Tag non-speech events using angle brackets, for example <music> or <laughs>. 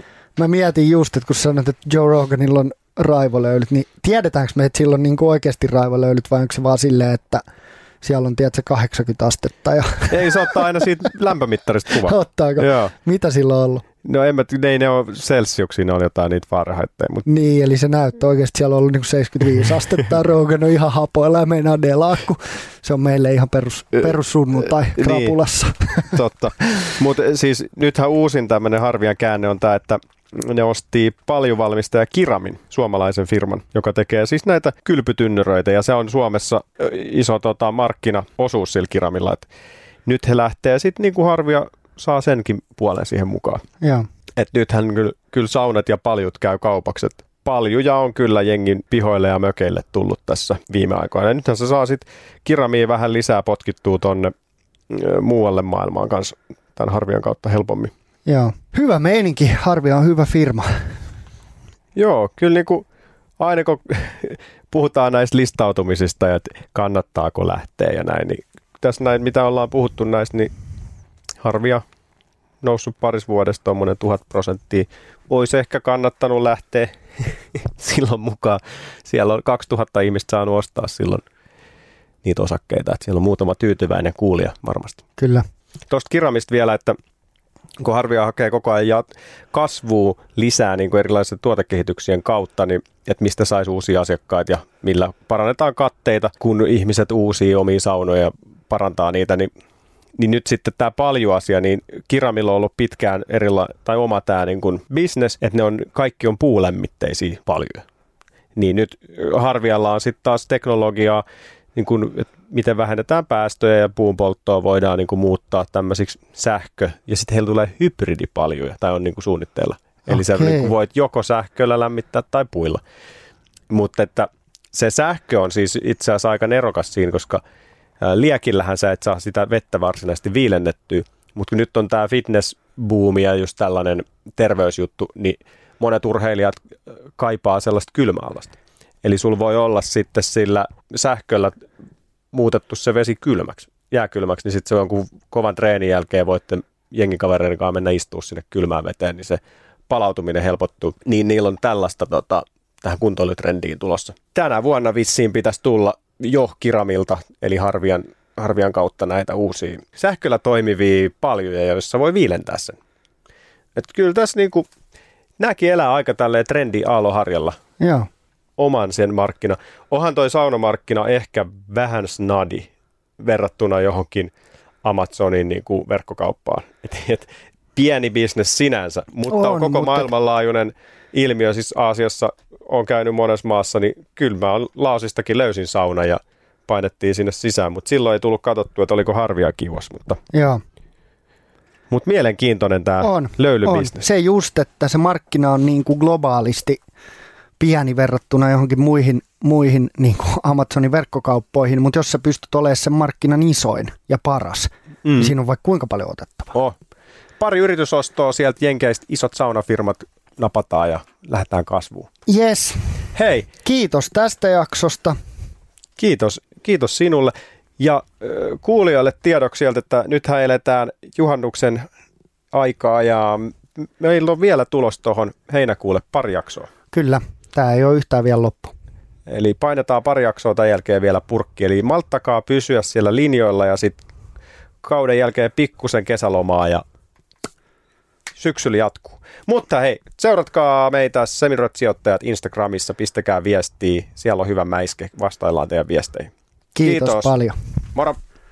Mä mietin just, että kun sanoit, että Joe Roganilla on raivolöylyt, niin tiedetäänkö me, että sillä on niin oikeasti raivolöylyt vai onko se vaan silleen, että – siellä on tiedätkö 80 astetta. Ja... Ei, se ottaa aina siitä <laughs> lämpömittarista kuva. Ottaako? Joo. Mitä sillä on ollut? No en mä, ne, ne on Celsiuksia, ne on jotain niitä Fahrenheitteja. Mutta... Niin, eli se näyttää oikeasti, siellä on ollut niin 75 astetta, Rogan on ihan hapoilla ja meinaa delaakku. Se on meille ihan perus, perussunnuntai niin. krapulassa. Niin, totta. Mutta siis nythän uusin tämmöinen harvian käänne on tämä, että ne osti paljon valmistaja Kiramin, suomalaisen firman, joka tekee siis näitä kylpytynnyröitä ja se on Suomessa iso tota, markkinaosuus sillä Kiramilla. Et nyt he lähtee sitten niin kuin harvia saa senkin puolen siihen mukaan. Ja. Et nythän kyllä, kyllä saunat ja paljut käy kaupaksi. Et paljuja on kyllä jengin pihoille ja mökeille tullut tässä viime aikoina. Ja nythän se saa sitten kiramiin vähän lisää potkittua tonne muualle maailmaan kanssa tämän harvian kautta helpommin. Joo. Hyvä meininki. Harvi on hyvä firma. Joo, kyllä niin kuin aina kun <laughs> puhutaan näistä listautumisista ja että kannattaako lähteä ja näin, niin tässä näin, mitä ollaan puhuttu näistä, niin harvia noussut paris vuodesta tuommoinen tuhat prosenttia. Olisi ehkä kannattanut lähteä <laughs> silloin mukaan. Siellä on 2000 ihmistä saanut ostaa silloin niitä osakkeita, että siellä on muutama tyytyväinen kuulija varmasti. Kyllä. Tuosta kiramista vielä, että kun Harvia hakee koko ajan kasvua lisää niin kuin erilaisten tuotekehityksien kautta, niin että mistä saisi uusia asiakkaita ja millä parannetaan katteita, kun ihmiset uusii omia saunoja ja parantaa niitä, niin niin nyt sitten tämä paljon asia, niin Kiramilla on ollut pitkään erila, tai oma tämä niin business, että ne on, kaikki on puulämmitteisiä paljon. Niin nyt Harvialla on sitten taas teknologiaa, niin kuin, että miten vähennetään päästöjä ja puun polttoa voidaan niin kuin, muuttaa tämmöisiksi sähkö, ja sitten heillä tulee hybridipaljuja, tai on niin kuin, suunnitteilla. Eli sä niin voit joko sähköllä lämmittää tai puilla. Mutta että se sähkö on siis itse asiassa aika nerokas siinä, koska liekillähän sä et saa sitä vettä varsinaisesti viilennettyä, mutta nyt on tämä fitness ja just tällainen terveysjuttu, niin monet urheilijat kaipaa sellaista kylmäalasta. Eli sulla voi olla sitten sillä sähköllä muutettu se vesi kylmäksi, jääkylmäksi, niin sitten se on kun kovan treenin jälkeen voitte jengikavereiden kanssa mennä istua sinne kylmään veteen, niin se palautuminen helpottuu. Niin niillä on tällaista tota, tähän kuntoilutrendiin tulossa. Tänä vuonna vissiin pitäisi tulla jo Kiramilta, eli Harvian, Harvian kautta näitä uusia sähköllä toimivia paljuja, joissa voi viilentää sen. Et kyllä tässä niinku, nämäkin elää aika tälleen trendi aaloharjalla. Joo. Oman sen markkina. Onhan toi saunamarkkina ehkä vähän snadi verrattuna johonkin Amazonin niin kuin verkkokauppaan. <laughs> Et, et, pieni bisnes sinänsä, mutta on, on koko mutta... maailmanlaajuinen ilmiö. Siis Aasiassa on käynyt monessa maassa, niin kyllä mä Laosistakin löysin sauna ja painettiin sinne sisään, mutta silloin ei tullut katsottua, että oliko harvia kivas. Mutta, Joo. mutta mielenkiintoinen tämä löylybisnes. On. Se just, että se markkina on niin kuin globaalisti pieni verrattuna johonkin muihin, muihin niin kuin Amazonin verkkokauppoihin, mutta jos sä pystyt olemaan sen markkinan isoin ja paras, niin mm. niin siinä on vaikka kuinka paljon otettavaa. Oh. Pari yritysostoa sieltä Jenkeistä, isot saunafirmat napataan ja lähdetään kasvuun. Yes. Hei. Kiitos tästä jaksosta. Kiitos, kiitos sinulle. Ja kuulijoille tiedoksi sieltä, että nythän eletään juhannuksen aikaa ja meillä on vielä tulos tuohon heinäkuulle pari jaksoa. Kyllä, tämä ei ole yhtään vielä loppu. Eli painetaan pari jaksoa tämän jälkeen vielä purkki. Eli malttakaa pysyä siellä linjoilla ja sitten kauden jälkeen pikkusen kesälomaa ja syksyllä jatkuu. Mutta hei, seuratkaa meitä Semirot sijoittajat Instagramissa, pistäkää viestiä, siellä on hyvä mäiske, vastaillaan teidän viesteihin. Kiitos, Kiitos. paljon. Moro.